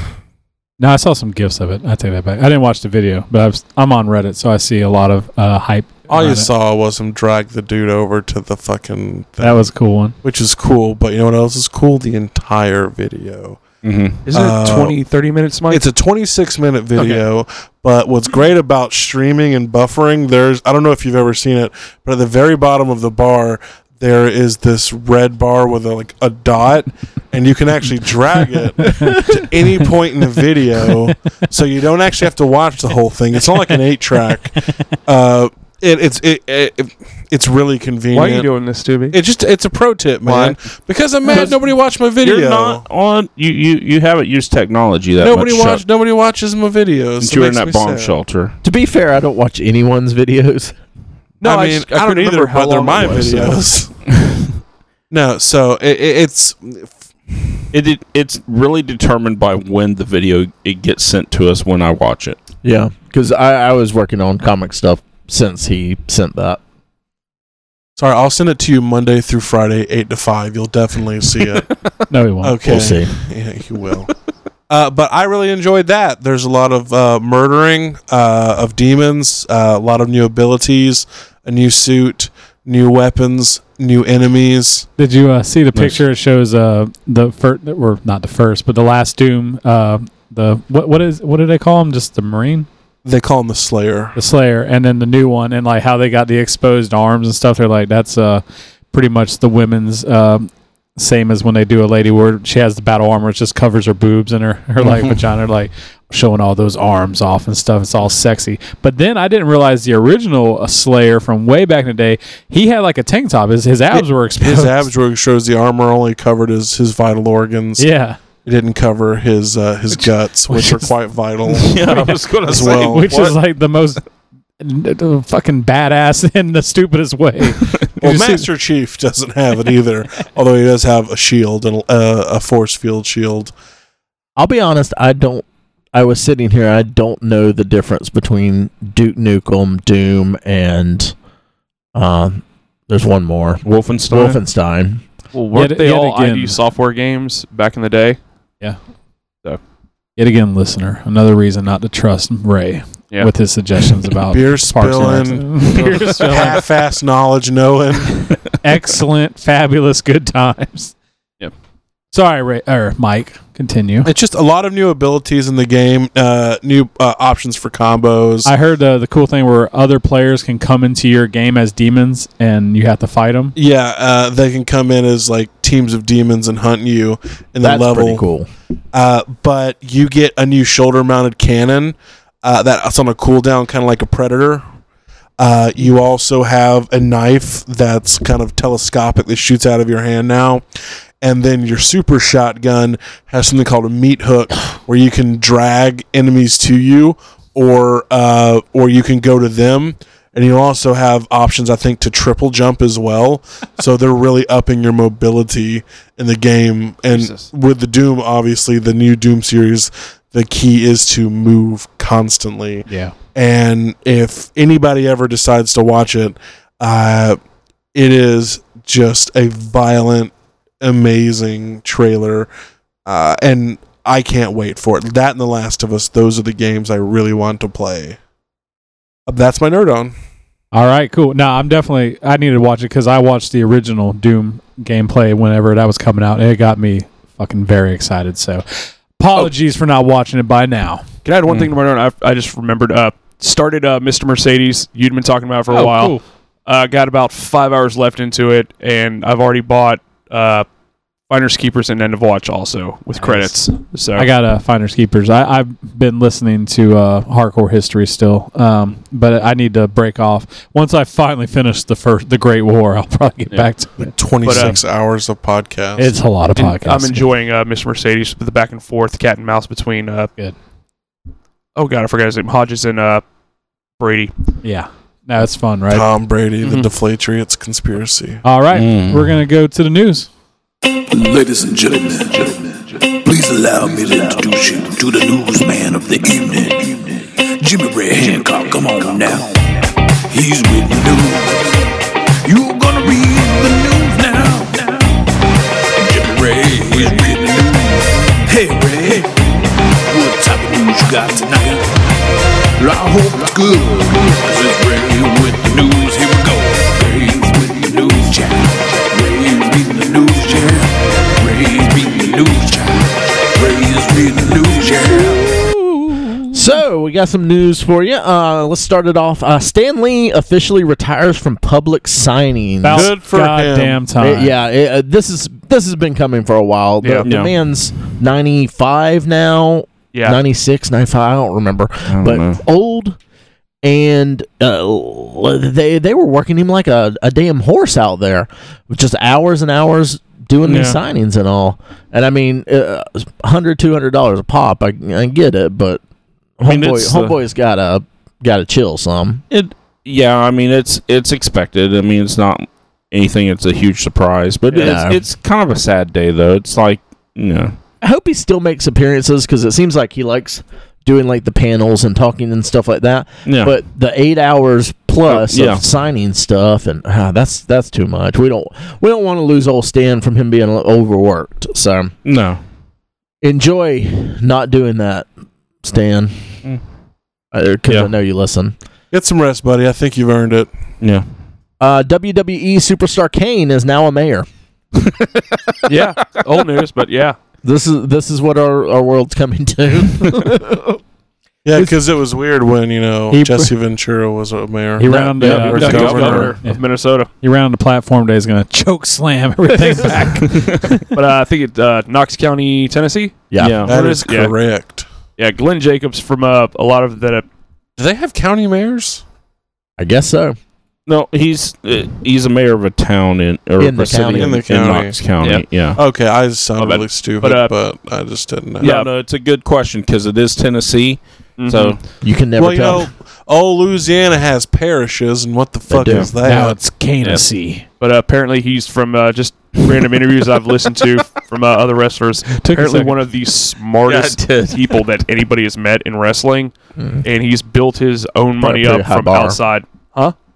No, I saw some gifs of it. I take that back. I didn't watch the video, but I was, I'm on Reddit, so I see a lot of uh, hype. All you around it. saw was him drag the dude over to the fucking thing, That was a cool one. which is cool. But you know what else is cool? The entire video. Mm-hmm. Isn't Uh, it 20, 30 minutes, Mike? It's a 26 minute video, but what's great about streaming and buffering, there's I don't know if you've ever seen it, but at the very bottom of the bar there is this red bar with a, like a dot and you can actually drag it to any point in the video so you don't actually have to watch the whole thing. It's not like an 8 track. Uh it, it's it, it it's really convenient. Why are you doing this to me? it just it's a pro tip, man. Because I'm mad Because nobody watched my video. You're not on. You, you you haven't used technology that nobody much. watch Chuck, nobody watches my videos. since It you were in makes me that bomb sad. shelter. to be fair, I don't watch anyone's videos. no, I mean, just- I, don't couldn't either, remember how but they're long my it was, so- videos. No, so it, it, it's It, it it's really determined by when the video it gets sent to us when I watch it. Yeah, because I, I was working on comic stuff since he sent that. sorry. I'll send it to you Monday through Friday, eight to five. You'll definitely see it. No, he won't. Okay, We'll see. Yeah, you will. Uh, but I really enjoyed that. There's a lot of uh, murdering uh, of demons, uh, a lot of new abilities, a new suit, new weapons, new enemies. Did you uh, see the picture? It shows uh, the first, or not the first, but the last Doom. Uh, the what? What is? What do they call him? Just the Marine, They call him the Slayer. the Slayer, and then the new one, and like how they got the exposed arms and stuff. They're like, that's uh, pretty much the women's. Um, same as when they do a lady where she has the battle armor, it just covers her boobs and her, her like vagina, like showing all those arms off and stuff. It's all sexy. But then I didn't realize the original uh, Slayer from way back in the day, he had like a tank top. His, his abs were exposed. His abs were shows the armor only covered his, his vital organs. Yeah. It didn't cover his uh, his guts, which, which are quite vital. Yeah, I was gonna As say well. which is what? like the most n- n- fucking badass in the stupidest way. Well, You see- Master Chief doesn't have it either, although he does have a shield and uh, a force field shield. I'll be honest. I don't. I was sitting here. I don't know the difference between Duke Nukem, Doom, and um. There's one more. Wolfenstein. Wolfenstein. Well, weren't Yet- they yet all again. ID software games back in the day? Yet again, listener, another reason not to trust Ray Yeah. with his suggestions about Beer Oh, Parks and spilling, Rec. half-ass knowledge knowing. Excellent, fabulous, good times. Yep. Sorry, Ray or Mike. Continue. It's just a lot of new abilities in the game, uh, new uh, options for combos. I heard uh, the the cool thing where other players can come into your game as demons and you have to fight them. yeah, uh, they can come in as like teams of demons and hunt you in the That's level. pretty cool. Uh, but you get a new shoulder-mounted cannon uh, that's on a cooldown, kind of like a predator. Uh, you also have a knife that's kind of telescopic that shoots out of your hand now. And then your super shotgun has something called a meat hook where you can drag enemies to you or uh, or you can go to them. And you also have options, I think, to triple jump as well. so they're really upping your mobility in the game. And Jesus. with the Doom, obviously, the new Doom series, the key is to move constantly Yeah. and if anybody ever decides to watch it, uh, it is just a violent, amazing trailer, uh, and I can't wait for it. That and The Last of Us; those are the games I really want to play. That's my nerd on. All right, cool. No, I'm definitely. I need to watch it because I watched the original Doom gameplay whenever that was coming out, and it got me fucking very excited. So, Oh. apologies for not watching it by now. Can I add one Mm. thing to my own? I, I just remembered. Uh, started uh, Mr. Mercedes. You'd been talking about for a Oh, while. Uh, got about five hours left into it, and I've already bought uh, Finders Keepers and End of Watch also with credits. So I got uh, Finders Keepers. I, I've been listening to uh, Hardcore History still, um, but I need to break off. Once I finally finish the first, the Great War, I'll probably get Yeah. back to it. Twenty six hours of podcast. It's a lot of and podcasts. I'm enjoying uh, Mr. Mercedes with the back and forth, cat and mouse between. Uh, Good. Oh God, I forgot his name. Hodges and uh, Brady. Yeah. No, it's fun, right? Tom Brady, the Mhm. Deflatriates conspiracy. All right, Mm. we're gonna go to the news. Ladies and gentlemen, please allow me to introduce you to the newsman of the evening. Jimmy Ray Hancock, come on now. He's with the news. You're gonna read the news now. Jimmy Ray is with the news. Hey Ray, what type of news you got tonight? Well, I hope it's good. This is Ray with the news. Here we go. Ray's with the news chat. Ray's with the news chat. Ray's with the news chat. Ray's with the news chat. So we got some news for you. Uh, let's start it off. Uh, Stan Lee officially retires from public signings. About Good for him. goddamn time. Uh, yeah, it, uh, this is this has been coming for a while. The, Yeah. the Yeah. man's 95 now, Yeah. 96, 95, I don't remember, don't but know. old and uh, they they were working him like a, a damn horse out there, with just hours and hours doing these Yeah. signings and all. And I mean, uh, 100 dollars a pop, I, I get it, but mean, homeboy it's the- homeboy's got to got to chill some. It yeah, I mean it's it's expected. I mean it's not anything that's a huge surprise. But Yeah. it's, it's kind of a sad day, though. It's like, you know, I hope he still makes appearances because it seems like he likes doing like the panels and talking and stuff like that. Yeah. But the eight hours plus Oh, yeah. of signing stuff and ah, that's that's too much. We don't we don't want to lose old Stan from him being overworked. So no. enjoy not doing that, Stan. Mm. Because Yeah. I know you listen. Get some rest, buddy. I think you've earned it. Yeah. Uh, WWE superstar Kane is now a mayor. yeah, old news, but yeah. This is this is what our, our world's coming to. Yeah, because it was weird when you know He- Jesse Ventura was a mayor. He round the, yeah, uh, or the governor. governor. of Minnesota. He round the platform day is going to choke slam everything back. But uh, I think it's uh, Knox County, Tennessee. yeah. that is Yeah. correct. Yeah, Glenn Jacobs from uh, a lot of the Do they have county mayors? I guess so. No, he's uh, he's a mayor of a town in or In the a city county. In the county. Uh, Knox County. Yeah. Yeah. Okay, I sound My bad. really stupid, But, but, uh, I just didn't know. Yeah, no, it's a good question because it is Tennessee. Mm-hmm. So You can never well, you tell. know, oh, Louisiana has parishes, and what the fuck do. is now that? it's Canasy. but uh, apparently he's from uh, just random interviews I've listened to from uh, other wrestlers. a apparently second. one of the smartest Yeah, it did. people that anybody has met in wrestling, Mm. and he's built his own money pretty up high from bar. outside. Huh?